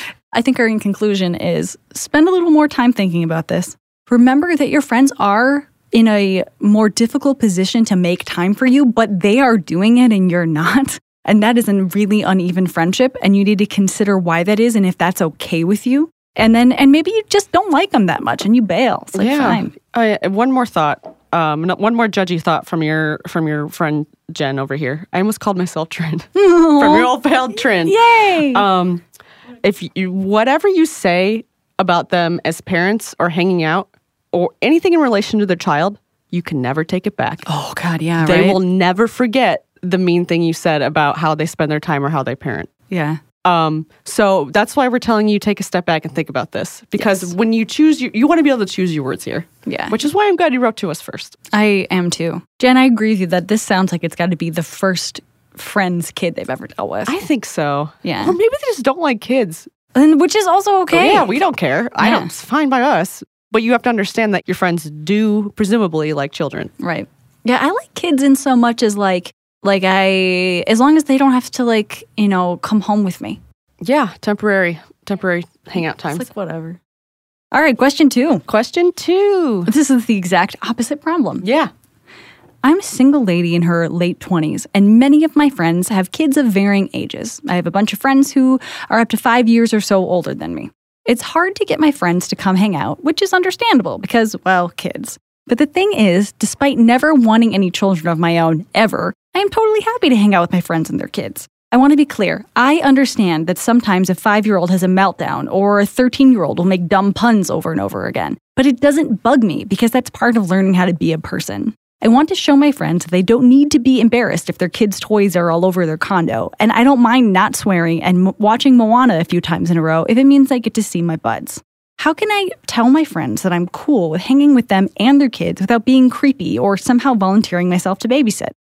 I think our in conclusion is spend a little more time thinking about this. Remember that your friends are in a more difficult position to make time for you, but they are doing it and you're not. And that is a really uneven friendship. And you need to consider why that is and if that's okay with you. And then, and maybe you just don't like them that much and you bail. It's like, fine. I- Oh, one more thought. Um, no- one more judgy thought from your from your friend Jen over here. I almost called myself Trin. from your old pal Trin. Yay. Um, if you, whatever you say about them as parents or hanging out or anything in relation to their child, you can never take it back. oh, God. Yeah. they right? will never forget the mean thing you said about how they spend their time or how they parent. Yeah. Um, so that's why we're telling you take a step back and think about this because when you choose, you, you want to be able to choose your words here. Yeah. Which is why I'm glad you wrote to us first. I am too. Jen, I agree with you that this sounds like it's got to be the first friend's kid they've ever dealt with. I think so. Yeah. Or maybe they just don't like kids. and which is also okay. Oh, Yeah, we don't care. I Yeah. don't. It's fine by us. But you have to understand that your friends do presumably like children. right. Yeah, I like kids in so much as like like I as long as they don't have to like you know come home with me. Yeah, temporary, temporary hangout It's times. like whatever. All right, question two. Question two. This is the exact opposite problem. Yeah. I'm a single lady in her late 20s, and many of my friends have kids of varying ages. I have a bunch of friends who are up to five years or so older than me. It's hard to get my friends to come hang out, which is understandable because, well, kids. But the thing is, despite never wanting any children of my own ever, I am totally happy to hang out with my friends and their kids. I want to be clear. I understand that sometimes a five year old has a meltdown or a 13 year old will make dumb puns over and over again. But it doesn't bug me because that's part of learning how to be a person. I want to show my friends they don't need to be embarrassed if their kids' toys are all over their condo. And I don't mind not swearing and m- watching Moana a few times in a row if it means I get to see my buds. How can I tell my friends that I'm cool with hanging with them and their kids without being creepy or somehow volunteering myself to babysit?